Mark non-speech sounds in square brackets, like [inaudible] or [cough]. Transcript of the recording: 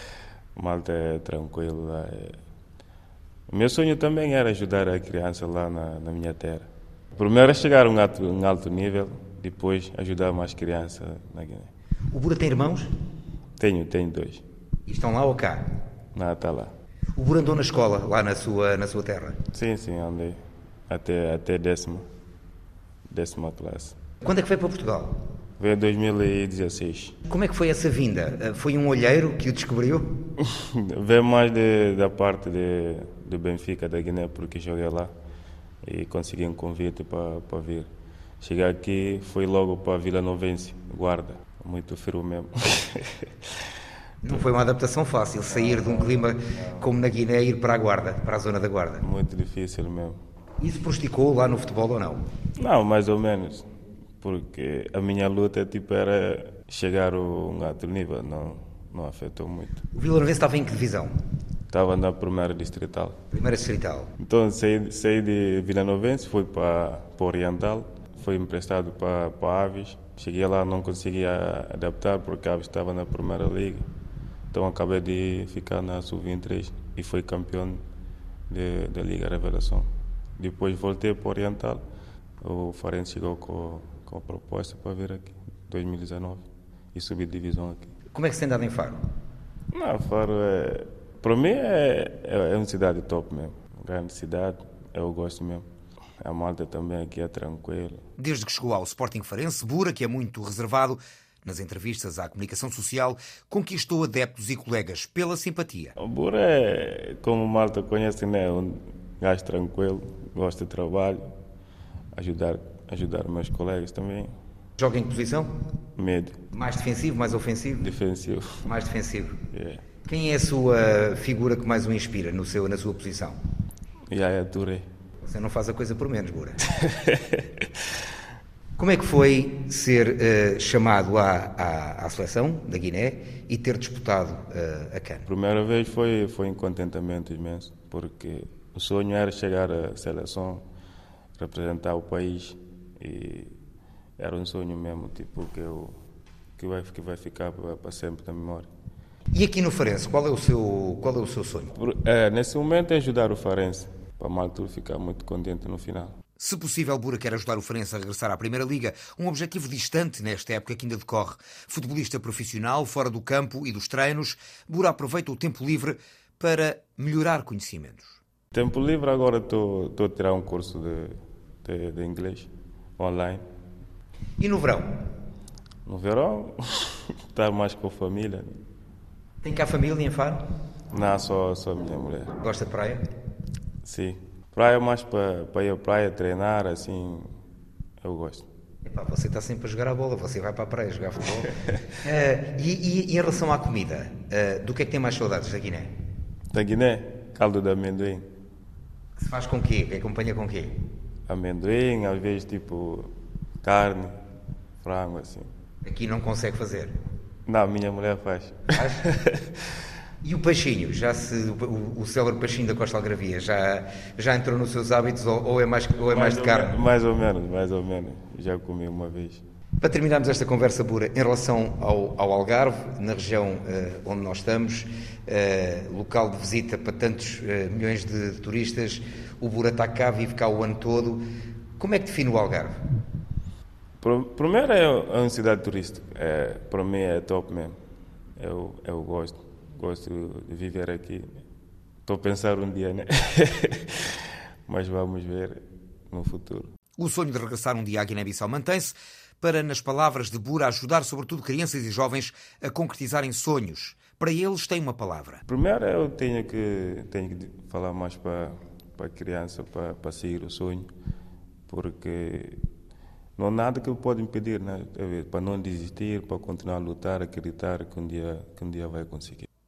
Malta é tranquila. O meu sonho também era ajudar a criança lá na, na minha terra. Primeiro é chegar a um alto, um alto nível, depois ajudar mais crianças na Guiné. O Bura tem irmãos? Tenho, tenho dois. E estão lá ou cá? Não, está lá. O Bura andou na escola, lá na sua, na sua terra? Sim, sim, andei. Até, até décima. Décima classe. Quando é que veio para Portugal? Veio em 2016. Como é que foi essa vinda? Foi um olheiro que o descobriu? [laughs] veio mais de, da parte de, do Benfica, da Guiné, porque joguei lá e consegui um convite para, para vir. Cheguei aqui, fui logo para Vila Novense, Guarda muito frio mesmo. [laughs] Não foi uma adaptação fácil sair de um clima como na Guiné e ir para a Guarda, para a zona da Guarda. Muito difícil mesmo. Isso prosticou lá no futebol ou não? Não, mais ou menos. Porque a minha luta tipo, era chegar a um alto nível, não, não afetou muito. O Vila Novense estava em que divisão? Estava na primeira distrital. Primeira distrital. Então saí, saí de Vila Novense, fui para, para Oriental, fui emprestado para, para Aves. Cheguei lá, não conseguia adaptar porque a Aves estava na primeira liga. Então acabei de ficar na sub-23 e fui campeão de, da Liga Revelação. Depois voltei para o Oriental. O Farense chegou com, com a proposta para vir aqui, 2019, e subir divisão aqui. Como é que você andava em Faro? Não, Faro é. Para mim é, é, é uma cidade top mesmo. Grande cidade, eu gosto mesmo. A malta também aqui é tranquila. Desde que chegou ao Sporting Farense, Bura, que é muito reservado, nas entrevistas à comunicação social, conquistou adeptos e colegas pela simpatia. O Bura é, como malta conhece, né? um gajo tranquilo, gosta de trabalho, ajudar, ajudar meus colegas também. Joga em que posição? Medo. Mais defensivo, mais ofensivo? Defensivo. [laughs] Mais defensivo. Yeah. Quem é a sua figura que mais o inspira no seu, na sua posição? Yaya yeah, Touré. Yeah, você não faz a coisa por menos, [laughs] Bura. Como é que foi ser uh, chamado à, à, à, seleção da Guiné e ter disputado uh, a CAN? A primeira vez foi, foi um contentamento imenso, porque o sonho era chegar à seleção, representar o país e era um sonho mesmo, tipo, que, eu, que, vai, que vai ficar para sempre na memória. E aqui no Farense, qual é o seu, qual é o seu sonho? Por, é, nesse momento é ajudar o Farense para Maltur ficar muito contente no final. Se possível, Bura quer ajudar o Farense a regressar à Primeira Liga, um objetivo distante nesta época que ainda decorre. Futebolista profissional, fora do campo e dos treinos, Bura aproveita o tempo livre para melhorar conhecimentos. Tempo livre, agora estou, estou a tirar um curso de, de, de inglês online. E no verão? No verão, [laughs] estar mais com a família. Tem cá família em Faro? Não, só, só a minha mulher. Gosta de praia? Sim. Praia mais para, para ir à praia, treinar, assim, eu gosto. Epá, você está sempre a jogar a bola, você vai para a praia jogar futebol. [laughs] uh, e, e, e, em relação à comida, uh, do que é que tem mais saudades da Guiné? Da Guiné? Caldo de amendoim. Que se faz com quê? Que acompanha com quê? Amendoim, às vezes tipo carne, frango, assim. Aqui não consegue fazer? Não, minha mulher faz. Faz? E o peixinho, já se o, o célebre peixinho da Costa Algravia já já entrou nos seus hábitos ou, ou é mais ou é mais, mais de carne? Menos, mais ou menos, mais ou menos. Já comi uma vez. Para terminarmos esta conversa pura em relação ao, ao Algarve, na região uh, onde nós estamos, uh, local de visita para tantos uh, milhões de, de turistas, o Bura está cá, vive cá o ano todo. Como é que define o Algarve? Primeiro é uma cidade turística, é, para mim é top mesmo, eu, eu gosto gosto de viver aqui. Estou a pensar um dia, né? [laughs] Mas vamos ver no futuro. O sonho de regressar um dia à Guiné-Bissau mantém-se para, nas palavras de Bura, ajudar sobretudo crianças e jovens a concretizarem sonhos. Para eles tem uma palavra. Primeiro eu tenho que, tenho que falar mais para, para a criança, para, para seguir o sonho, porque não há nada que pode impedir, né? para não desistir, para continuar a lutar, acreditar que um dia, que um dia vai conseguir.